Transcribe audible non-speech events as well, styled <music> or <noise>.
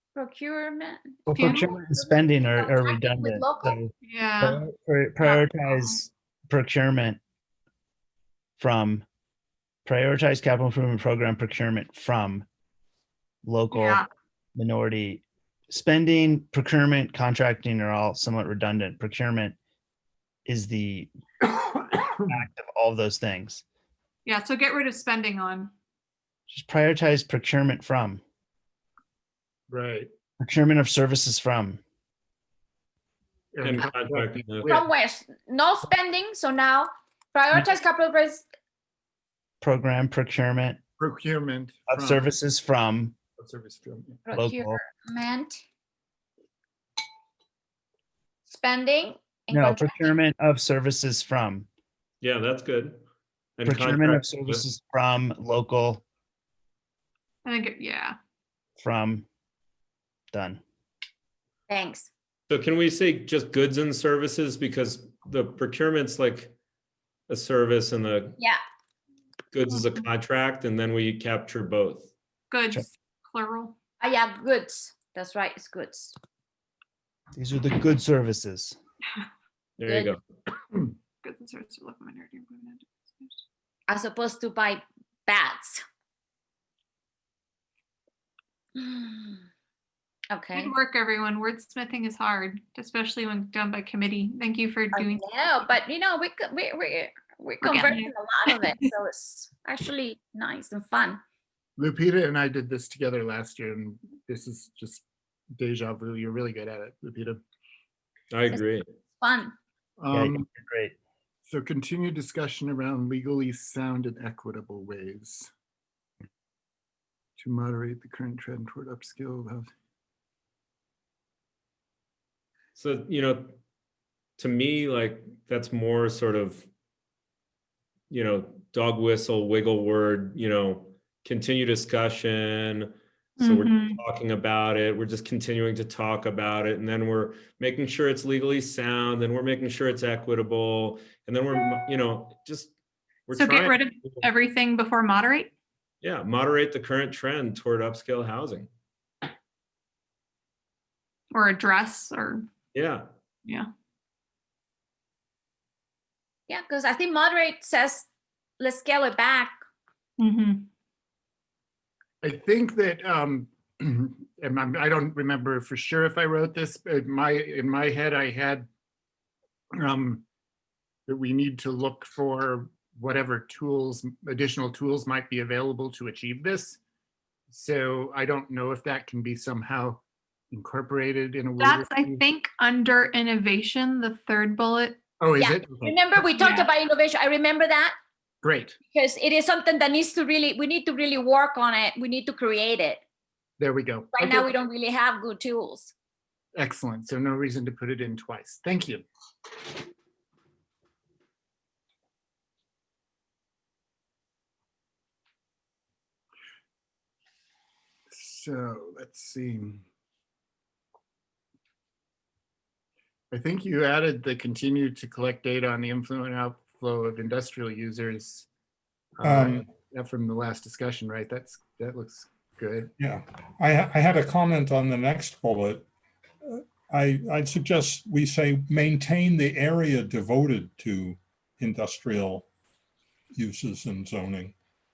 Procurement. Well, Do you- procurement and spending are, Oh, I are think with redundant. local- so Yeah, prior- pri- Prioritize procurement from, prioritize capital improvement program procurement from local Yeah. minority spending, procurement, contracting are all somewhat redundant. Procurement is the act of all of those things. yeah, so get rid of spending on. Just prioritize procurement from, Right. procurement of services from. And Yeah. contracting with- From where? S- No spending, so now prioritize capital pres- program procurement procurement. of from- services from of Service from. local. procurement. Spending. and No, contract- procurement of services from, Yeah, that's good. And procurement of contract with- services from local, I think, it- yeah, from, done. Thanks. So can we say just goods and services because the procurement's like a service and the Yeah, goods is a Mm-hmm. contract and then we capture both. goods, plural. I have goods. That's right, it's goods. These are the good services. There you Good. go. Goods and services of local minority improvement. As opposed to buy bats. <sighs> Okay. Good work, everyone. Wordsmithing is hard, especially when done by committee. Thank you for I doing. know, but you know, we co- we we we We're getting converting a lot of it, so it's actually nice and fun. Lupita and I did this together last year and this is just deja vu. You're really good at it, Lupita. I agree. Fun. Yeah, Um, you're Great. so continued discussion around legally sound and equitable ways to moderate the current trend toward upscale of So, you know, to me, like, that's more sort of, you know, dog whistle, wiggle word, you know, continue discussion. So Mm-hmm. we're Mhm. talking about it. We're just continuing to talk about it. And then we're making sure it's legally sound and we're making sure it's equitable. And then we're, you know, just. we're So get trying rid of to- everything before moderate. Yeah, moderate the current trend toward upscale housing. or address or Yeah, Yeah, because I think moderate says let's scale it back. I think that, um, <clears throat> and I'm, I don't remember for sure if I wrote this, but my, in my head, I had um, that we need to look for whatever tools, additional tools might be available to achieve this. So I don't know if that can be somehow incorporated in a. word or that's i two. think under innovation the third bullet Oh, is Yeah. it? Okay, Remember, we talked Yeah. about innovation. I remember that Great. because it is something that needs to really we need to really work on it. We need to create it. There we go. Right Okay, now, we don't really have good tools. Excellent. So no reason to put it in twice. Thank you. So let's see. I think you added the continue to collect data on the inflow and outflow of industrial users. uh, Um, yeah, From the last discussion, right? That's, that looks good. Yeah, I, ha- I had a comment on the next bullet. Uh, I, I'd suggest we say maintain the area devoted to industrial uses and zoning.